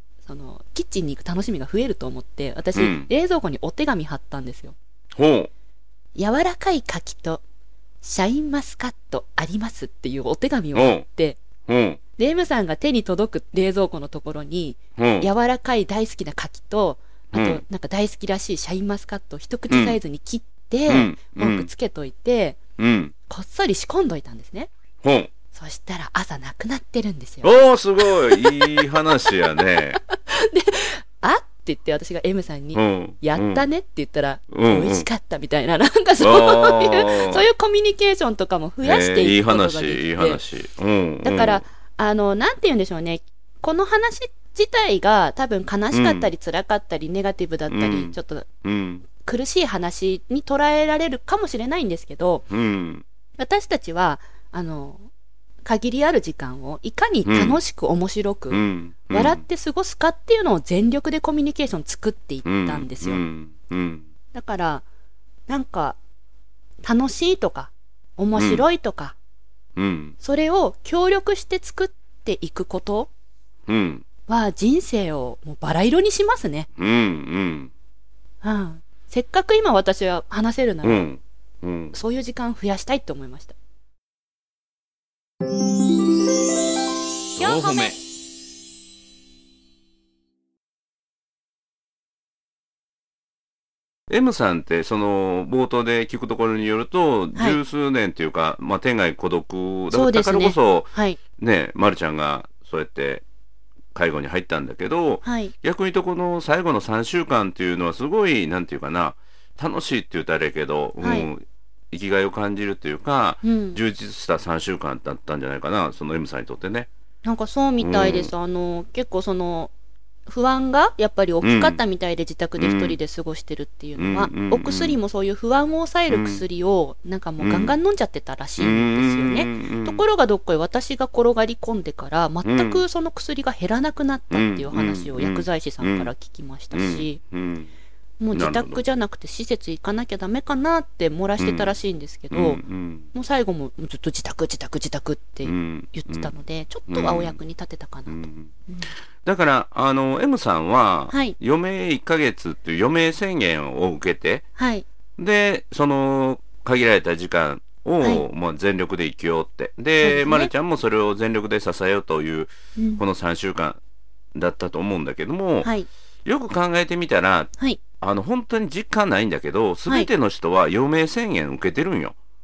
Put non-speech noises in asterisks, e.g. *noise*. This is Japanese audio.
その、キッチンに行く楽しみが増えると思って、私、うん冷蔵庫にお手紙貼ったんですよ。ほ柔らかい柿と、シャインマスカットありますっていうお手紙を、う。ほう。で、ほう。レムさんが手に届く冷蔵庫のところに、ほう。柔らかい大好きな柿と、あと、うんなんか大好きらしいシャインマスカットを一口サイズに切って、うん。多くつけといて、うん。こっそり仕込んどいたんですね。ほう。そしたら朝なくなってるんですよ。おー、すごい。いい話やね。あって言って私が M さんにう、ん。 *laughs* やったねって言ったら、うん。美味しかったみたいな、なんかそういう、おーそういうコミュニケーションとかも増やしてえーいいいくことができ話、て、いい話。うん。だから、あの、なんて言うんでしょうね。この話自体が多分悲しかったり辛かったりネガティブだったり、うんちょっとうん。苦しい話に捉えられるかもしれないんですけど、うん。私たちは、あの、限りある時間をいかに楽しく面白く、うん。笑って過ごすかっていうのを全力でコミュニケーション作っていったんですよ。うん。うん。だから、なんか、楽しいとか、面白いとか、うん。それを協力して作っていくことうん。は人生をもうバラ色にしますね。うん。ううん。ん。せっかく今私は話せるなうら、ん。うん。そういう時間増やしたいって思いました。 4歩目エムさんって、その、冒頭で聞くところによると、はい十数年というか、まあ、天涯孤独だそうだですかねらこそ、はい。ね、まるちゃんが、そうやって、介護に入ったんだけど、はい。逆に言うとこの最後の3週間っていうのはすごい、なんていうかな、楽しいって言うとあれやけど、うんはい生きがいを感じるというか、うん。充実した3週間だったんじゃないかな、その M さんにとってね。なんかそうみたいです。あの、結構その、不安がやっぱり大きかったみたいで自宅で一人で過ごしてるっていうのは、うんうんうんお薬もそういう不安を抑える薬をなんかもうガンガン飲んじゃってたらしいんですよね。ねところがどっこい私が転がり込んでから全くその薬が減らなくなったっていう話うをんうんうん薬剤師さんから聞きましたし、うんうんもう自なるほど宅じゃなくて施設行かなきゃダメかなって漏らしてたらしいんですけど、うんうんもう最後もずっと自宅自宅自宅ってう言んってたので、ちょっとはお役に立てたかなと。うんだから、あの、M さんは、はい余命1ヶ月っていう余命宣言を受けて、はい。で、その、限られた時間を、はいまあ、全力で生きようって。そうで、ですねまるちゃんもそれを全力で支えようという、うんこの3週間だったと思うんだけども、はい。よく考えてみたら、はい。あの、本当に実感ないんだけど、すべての人は余命宣言受けてるんよ。